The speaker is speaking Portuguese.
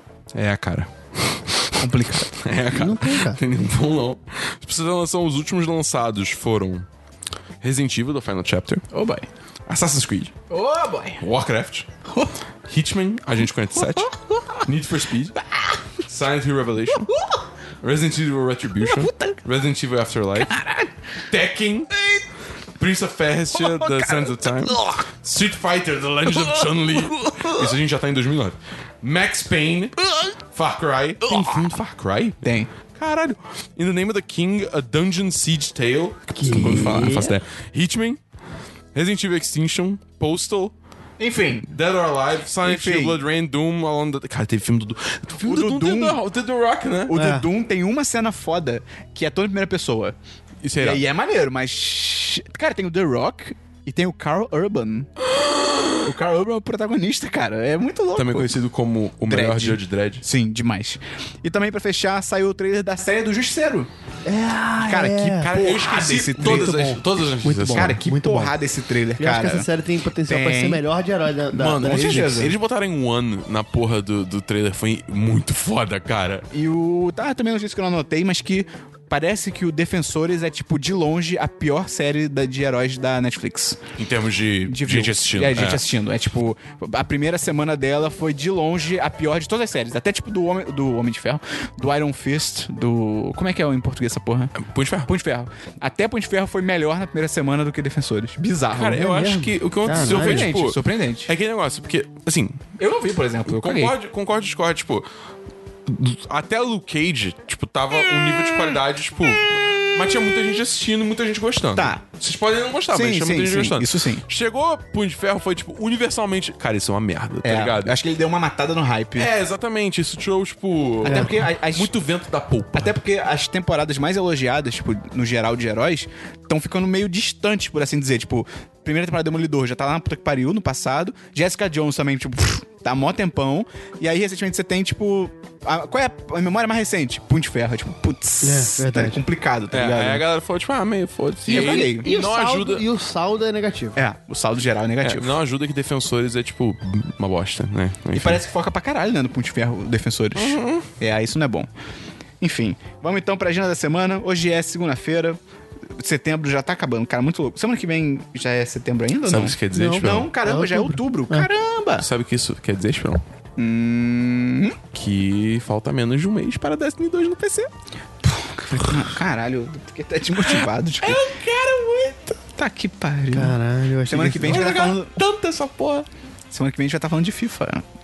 É, cara. Complicado. É, cara. Não tem, cara. Tem nenhum bom, não. Pra você ter uma noção, os últimos lançados foram Resident Evil, do Final Chapter. Ô, Oh, boy. Assassin's Creed. Ô, boy. Warcraft. Hitman, Agente 47. Need for Speed. Silent Hill Revelation. Resident Evil Retribution. Resident Evil Oh, Afterlife. Tekken. Prince of Persia, The Sands of Time. Street Fighter The Legend of Chun-Li. Oh. Isso a gente já tá em 2009. Max Payne. Far Cry. Tem filme do Far Cry? Oh. Tem. Caralho. In the Name of the King, A Dungeon Siege Tale. Que? Não vou falar, não faço ideia. Hitman. Resident Evil Extinction. Postal. Enfim. Dead or Alive, Silent Enfim. Hill, Blood Rain, Doom, Along the... Cara, teve filme do Doom. O filme O do, do Doom, Doom. Tem o The, The Rock, né? O É. do Doom tem uma cena foda que é toda em primeira pessoa. Isso E aí. aí é maneiro, mas. Cara, tem o The Rock e tem o Carl Urban. o Carl Urban é o protagonista, cara. É muito louco. Também conhecido como o Dredd. melhor Judge Dredd. Sim, demais. E também, pra fechar, saiu o trailer da série do Justiceiro. Ah, Cara, é. que Cara, eu esqueci todas Muito as- é bom. todas as Muito bom. Cara, que muito bom. porrada esse trailer, Eu acho que cara. essa série tem potencial pra Tem. ser melhor de herói da, da, Mano, da com eles- certeza. Eles botarem One na porra do, do trailer foi muito foda, cara. é E o. Ah, também notícia que eu não anotei, mas que parece que o Defensores é, tipo, de longe a pior série da- de heróis da Netflix. Em termos de, De gente view. assistindo. É, gente assistindo. É tipo, a primeira semana dela foi de longe a pior de todas as séries. Até tipo do Homem, do Homem de Ferro, do Iron Fist, do. Como é que é em português essa porra? Punho de ferro. Punho de Ferro. Até Punho de Ferro foi melhor na primeira semana do que Defensores. Bizarro. Cara, eu é acho mesmo? que o que aconteceu foi, surpreendente, tipo... surpreendente. É aquele negócio, porque, assim, Eu não vi, por exemplo. Eu caguei. concordo, concordo, discordo, tipo... Até Luke Cage, tipo, tava um nível de qualidade, tipo... Mas tinha muita gente assistindo, muita gente gostando. Tá. Vocês podem não gostar, Sim, mas tinha muita sim, gente sim, gostando. isso sim. Chegou Punho de Ferro, foi, tipo, universalmente... Cara, isso é uma merda, tá É, ligado? Acho que ele deu uma matada no hype. É, exatamente. Isso tirou, tipo... Até porque a- as- Muito vento da polpa. né? Até porque as temporadas mais elogiadas, tipo, no geral de heróis, estão ficando meio distantes, por assim dizer. Tipo, primeira temporada de Demolidor já tá lá na puta que pariu no passado. Jessica Jones também, tipo, tá mó tempão. E aí, recentemente, você tem, tipo. a- qual é a, a memória mais recente? Punho de Ferro. É, Tipo, putz, É, tá verdade. complicado, tá É, ligado? aí a galera falou, tipo, ah, meio foda-se. E eu aí falei, E o, não saldo, ajuda. e o saldo é negativo. É, o saldo geral é É, negativo. não ajuda que defensores é, tipo, uma bosta, né? E parece que foca pra caralho, né, no Punho de Ferro, defensores. Uhum. É, aí isso não é bom. Enfim, vamos então pra agenda da semana. Hoje é segunda-feira. Setembro já tá acabando, cara, muito louco. Semana que vem já é setembro ainda? ou Sabe não? o que quer dizer, Não, Esperão? não, caramba, É já é outubro. Caramba! Sabe o que isso quer dizer, Esperão? Hum, Que falta menos de um mês para Destiny 2 no PC. Ah, caralho, eu fiquei até desmotivado. Tipo, quero muito! tá que pariu. Caralho, eu achei Semana que vem a gente vai estar falando. tanto essa porra. Semana que vem a gente vai estar falando de FIFA.